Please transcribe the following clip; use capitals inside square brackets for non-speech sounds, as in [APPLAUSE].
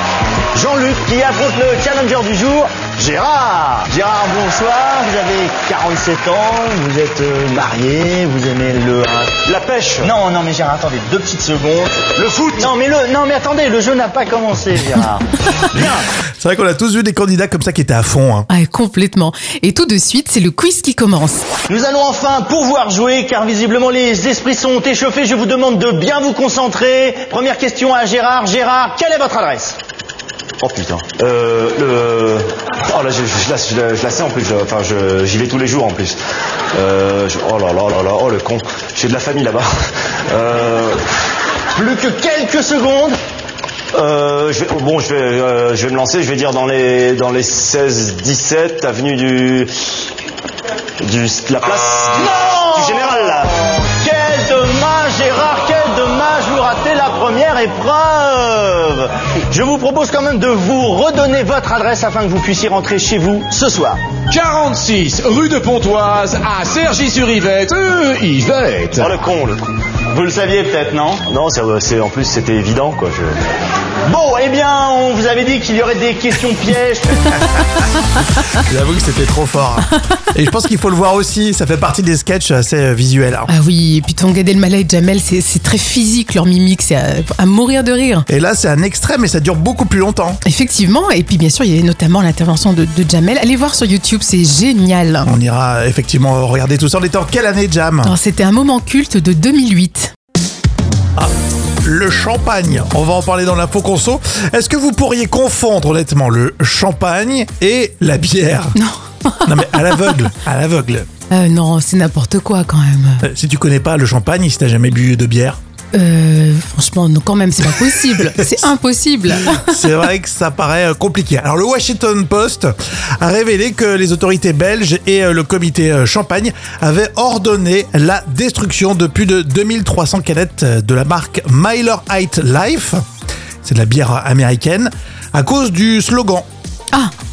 Jean-Luc qui affronte le challenger du jour, Gérard. Gérard, bonsoir. Vous avez 47 ans, vous êtes euh, marié, vous aimez le la pêche. Non, non, mais Gérard, attendez deux petites secondes. Le foot. Non, mais le, non, mais attendez, le jeu n'a pas commencé, Gérard. [LAUGHS] Bien. C'est vrai qu'on a tous vu des candidats comme ça qui étaient à fond. hein. Ah, complètement. Et tout de suite, c'est le quiz qui commence. Nous allons enfin pouvoir jouer car visiblement les esprits sont échauffés. Je vous demande de bien vous concentrer. Première question à Gérard. Gérard, quelle est votre adresse Oh putain. Euh, le... Oh là, je, je- je la, je la- je la sais en plus. je- Enfin, je- j'y vais tous les jours en plus. Euh, je- Oh là là là là, oh le con. J'ai de la famille là-bas. Euh, Plus que quelques secondes. euh, je vais- bon, je vais, euh, je vais me lancer. Je vais dire dans les, dans les 16-17, avenue du, du, de la place Ah. Non du général là. Quel dommage, Gérard, quel dommage. Vous raté la première épreuve. Je vous propose quand même de vous redonner votre adresse afin que vous puissiez rentrer chez vous ce soir. 46 rue de Pontoise à Cergy-sur-Yvette. Euh, Yvette. Oh le con, le con. Vous le saviez peut-être, non Non, c'est- euh, c'est en plus c'était évident quoi. Je... Bon, eh bien, on vous avait dit qu'il y aurait des questions [LAUGHS] pièges. J'avoue que c'était trop fort. Et je pense qu'il faut le voir aussi, ça fait partie des sketchs assez euh, visuels. hein. Ah oui, et puis ton Gad Elmaleh et Jamel, c'est c'est très physique leur mimique, c'est à, à mourir de rire. Et là, c'est un extrait, mais ça dure beaucoup plus longtemps. Effectivement, et puis bien sûr, il y avait notamment l'intervention de, de Jamel. Allez voir sur YouTube, c'est génial. On ira effectivement regarder tout ça. On était en quelle année, Jam Alors, C'était un moment culte de 2008. Le champagne. On va en parler dans l'info conso. Est-ce que vous pourriez confondre, honnêtement, le champagne et la bière Non, Non, mais à l'aveugle. À l'aveugle. Euh, non, c'est n'importe quoi quand même. Euh, Si tu connais pas le champagne, si t'as jamais bu de bière, Euh, franchement, non, quand même, c'est pas [LAUGHS] possible. c'est [LAUGHS] impossible. C'est vrai que ça paraît euh, compliqué. Alors le Washington Post a révélé que les autorités belges et euh, le comité euh, Champagne avaient ordonné la destruction de plus de 2300 canettes euh, de la marque Myler Height Life, c'est de la bière américaine, à cause du slogan. Ah,